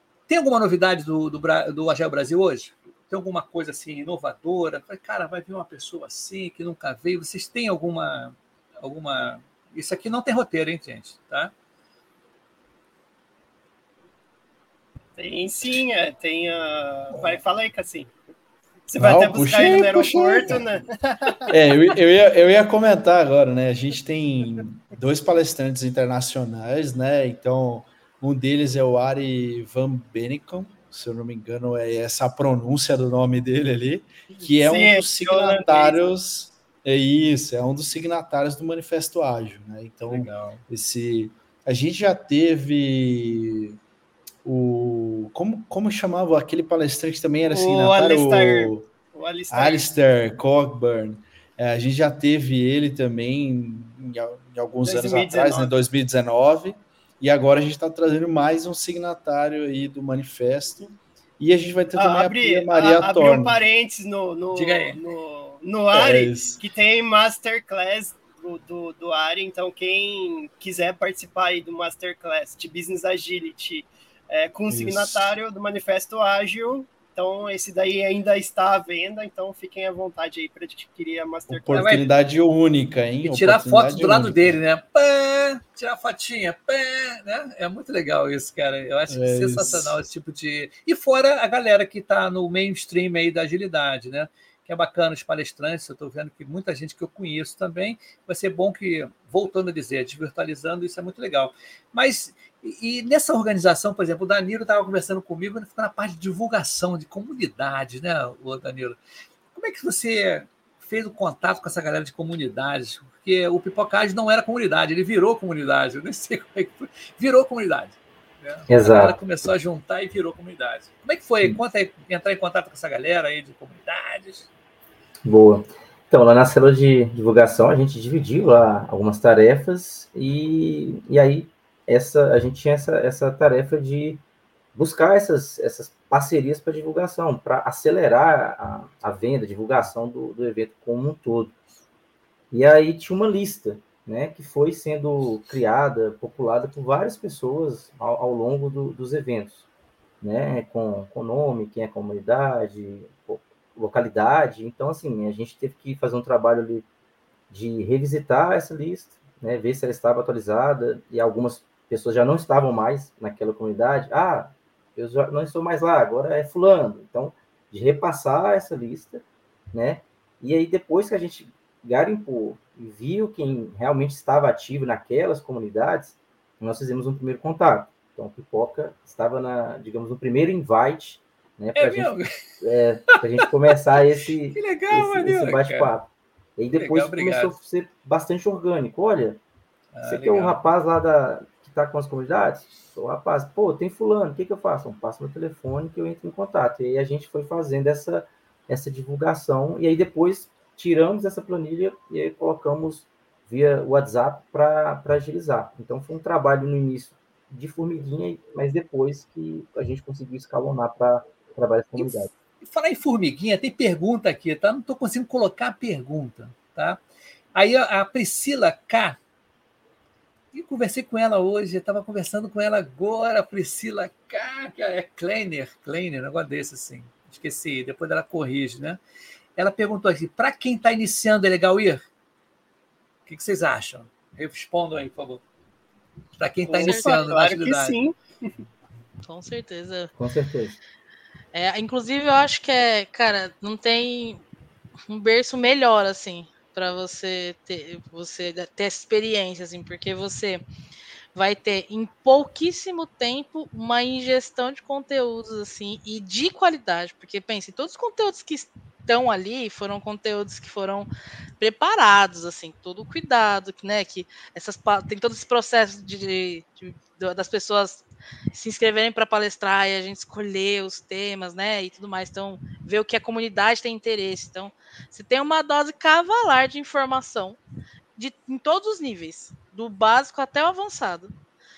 Tem alguma novidade do, do, do Agel Brasil hoje? Tem alguma coisa assim inovadora? Cara, vai vir uma pessoa assim que nunca veio. Vocês têm alguma. alguma... Isso aqui não tem roteiro, hein, gente? Tá? Tem sim, é, tem a. Vai, fala aí, Cassim. Você vai até buscar puxei, ele no aeroporto, puxei. né? É, eu, eu, ia, eu ia comentar agora, né? A gente tem dois palestrantes internacionais, né? Então, um deles é o Ari Van Benicom, se eu não me engano, é essa a pronúncia do nome dele ali, que é Sim, um é dos signatários. É isso, é um dos signatários do Manifesto Ágil, né? Então, Legal. esse a gente já teve o como, como chamava aquele palestrante também era signatário? O Alistair, o Alistair. Alistair Cockburn. É, a gente já teve ele também em, em alguns 2019. anos atrás, né, 2019, e agora a gente está trazendo mais um signatário aí do manifesto. E a gente vai ter ah, também abri, a Maria a, Torne. Abri um parênteses no, no, no, no Ari, é que tem Masterclass do, do, do Ari, então quem quiser participar aí do Masterclass de Business Agility é, com o signatário do Manifesto Ágil. Então, esse daí ainda está à venda, então fiquem à vontade aí para adquirir a Masterclass. Oportunidade única, hein? E tirar foto do lado dele, né? Pã, tirar fotinha, pã, né? É muito legal isso, cara. Eu acho é sensacional isso. esse tipo de. E fora a galera que está no mainstream aí da agilidade, né? Que é bacana os palestrantes, eu estou vendo que muita gente que eu conheço também. Vai ser bom que, voltando a dizer, desvirtualizando, isso é muito legal. Mas e, nessa organização, por exemplo, o Danilo estava conversando comigo, ele ficou na parte de divulgação, de comunidades, né, o Danilo? Como é que você fez o contato com essa galera de comunidades? Porque o Pipocage não era comunidade, ele virou comunidade, eu nem sei como é que foi. Virou comunidade. Né? Exato. A galera começou a juntar e virou comunidade. Como é que foi? Conta aí, entrar em contato com essa galera aí de comunidades. Boa. Então, lá na célula de divulgação, a gente dividiu lá algumas tarefas e, e aí essa a gente tinha essa, essa tarefa de buscar essas, essas parcerias para divulgação, para acelerar a, a venda, a divulgação do, do evento como um todo. E aí tinha uma lista, né, que foi sendo criada, populada por várias pessoas ao, ao longo do, dos eventos, né, com, com nome, quem é comunidade, localidade. Então, assim, a gente teve que fazer um trabalho ali de revisitar essa lista, né, ver se ela estava atualizada, e algumas pessoas já não estavam mais naquela comunidade. Ah, eu já não estou mais lá, agora é fulano. Então, de repassar essa lista, né? E aí, depois que a gente garimpou e viu quem realmente estava ativo naquelas comunidades, nós fizemos um primeiro contato. Então, Pipoca estava, na, digamos, no primeiro invite, né? Para é é, a gente começar esse, legal, esse, esse bate-papo. E depois legal, começou a ser bastante orgânico. Olha, ah, você legal. que é o rapaz lá da, está com as comunidades? Sou rapaz, pô, tem fulano, o que, que eu faço? Eu passo meu telefone que eu entro em contato. E aí a gente foi fazendo essa, essa divulgação, e aí depois tiramos essa planilha e aí colocamos via WhatsApp para agilizar. Então foi um trabalho no início de formiguinha, mas depois que a gente conseguiu escalonar para várias comunidades. E falar em formiguinha, tem pergunta aqui, tá? Não estou conseguindo colocar a pergunta, tá? Aí a Priscila K e conversei com ela hoje, estava conversando com ela agora, Priscila K, que é Kleiner, Kleiner, um negócio desse assim. Esqueci, depois ela corrige, né? Ela perguntou assim: para quem está iniciando, é legal ir? O que, que vocês acham? Respondam aí, por favor. Para quem está iniciando, claro que sim. Com certeza. Com certeza. É, inclusive, eu acho que é, cara, não tem um berço melhor assim para você ter, você ter experiência, assim, porque você vai ter em pouquíssimo tempo uma ingestão de conteúdos assim e de qualidade, porque pense, todos os conteúdos que estão ali foram conteúdos que foram preparados, assim, todo o cuidado, né, que essas tem todo esse processo de, de, de das pessoas se inscreverem para palestrar e a gente escolher os temas, né, e tudo mais. Então, ver o que a comunidade tem interesse. Então, você tem uma dose cavalar de informação de, em todos os níveis, do básico até o avançado.